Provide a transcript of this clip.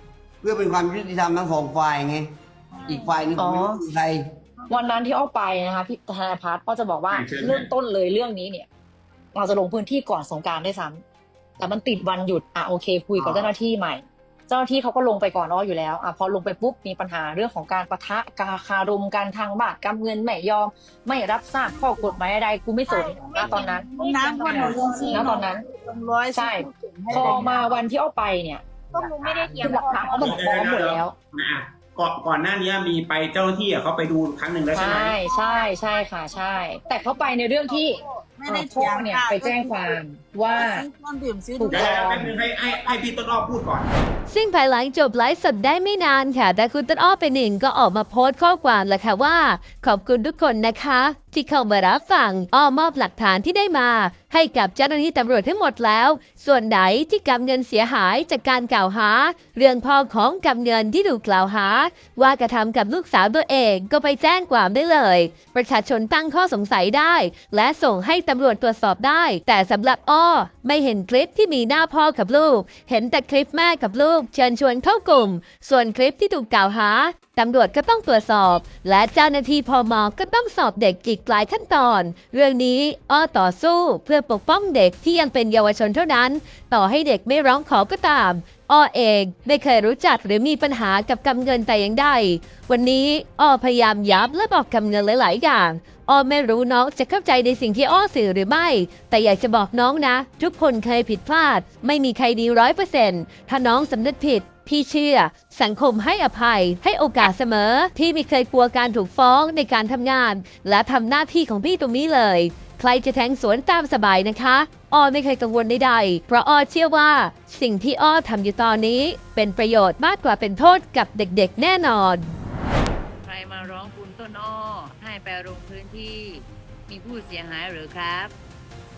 เพื่อเป็นความยุติธรรมทั้งสองฝ่ายไงอีกฝ่ายหนึงผมไม่รู้คือใครวันนั้นที่อ้อไปนะคะพี่ทนายพัฒน์อ้อจะบอกว่าเริ่มต้นเลยเรื่องนี้เนี่ย เราจะลงพื้นที่ก่อนสงกรารด้วยซ้ำแต่มันติดวันหยุดอะโอเค คุยกับอ่าเจ้าหน้าที่ใหม่ เจ้าหน้าที่เขาก็ลงไปก่อนอ้ออยู่แล้วอะพอลงไปปุ๊บมีปัญหาเรื่องของการประทะกาคารมกันทางบาทกำเงินไม่ยอม ไม่รับทราบข้อกฎหมายใดๆกูไม่สนนะตอนนั้นน้ำวันหนูลงซีณตอนนั้นลงร้อยใช่พอมาวันที่อ้อไปเนี่ยก็หนูไม่ได้เตรียคืมอหลักฐานเขามันพร้อมหมดแล้วนะก่อนก่อนหน้านี้มีไปเจ้าหน้าที่อะเขาไปดูครั้งหนึ่งแล้วใช่ไหมใช่ใช่ใช่ค่ะใช่ แต่เขาไปในเรื่องที่ ไม่ได้พ่อเนี่ยไปแจ้งความว่าซื้อเครื่องดื่มซื้อถูกเดี๋ยวๆแป๊บนึงให้ให้ให้พี่ต้นอ้อพูดก่อน ซึ่งภายหลังจบไลฟ์สดได้ไม่นานค่ะ แต่คุณต้นอ้อเป็นหนึ่งก็ออกมาโพสต์ข้อความแหละค่ะว่า ขอบคุณทุกคนนะคะ ที่เข้ามารับฟังอ้อมอบหลักฐานที่ได้มา ให้กับเจ้าหน้าที่ตำรวจทั้งหมดแล้ว ส่วนไหนที่กำเงินเสียหายจากการกล่าวหา เรื่องพ่อของกำเงินที่ถูกกล่าวหา ว่ากระทำกับลูกสาวตัวเองก็ไปแจ้งความได้เลย ประชาชนตั้งข้อสงสัยได้ และส่งให้ตำรวจตรวจสอบได้ แต่สำหรับอ้อไม่เห็นคลิปที่มีหน้าพ่อกับลูก เห็นแต่คลิปแม่กับลูก เชิญชวนเข้ากลุ่ม ส่วนคลิปที่ถูกกล่าวหาตำรวจก็ต้องตรวจสอบ และเจ้าหน้าที่พมก็ต้องสอบเด็กอีกหลายขั้นตอน เรื่องนี้อ้อต่อสู้เพื่อปกป้องเด็กที่ยังเป็นเยาวชนเท่านั้น ต่อให้เด็กไม่ร้องขอก็ตาม อ้อเองไม่เคยรู้จักหรือมีปัญหากับกำเงินแต่อย่างใด วันนี้อ้อพยายามย้ำและบอกกำเงินหลาย ๆ อย่างอ้อไม่รู้น้องจะเข้าใจในสิ่งที่อ้อสื่อหรือไม่ แต่อยากจะบอกน้องนะ ทุกคนเคยผิดพลาด ไม่มีใครดีร้อยเปอร์เซ็นต์ถ้าน้องสำนึกผิด พี่เชื่อ สังคมให้อภัย ให้โอกาสเสมอ พี่ไม่เคยกลัวการถูกฟ้องในการทำงาน และทำหน้าที่ของพี่ตรงนี้เลย ใครจะแทงสวนตามสบายนะคะ อ้อไม่เคยกังวลใดๆ เพราะอ้อเชื่อว่าสิ่งที่อ้อทำอยู่ตอนนี้ เป็นประโยชน์มากกว่าเป็นโทษกับเด็กๆ แน่นอน ใครมาร้องคุณต้นอ้อ ให้ไปลงพื้นที่ มีผู้เสียหายหรือครับ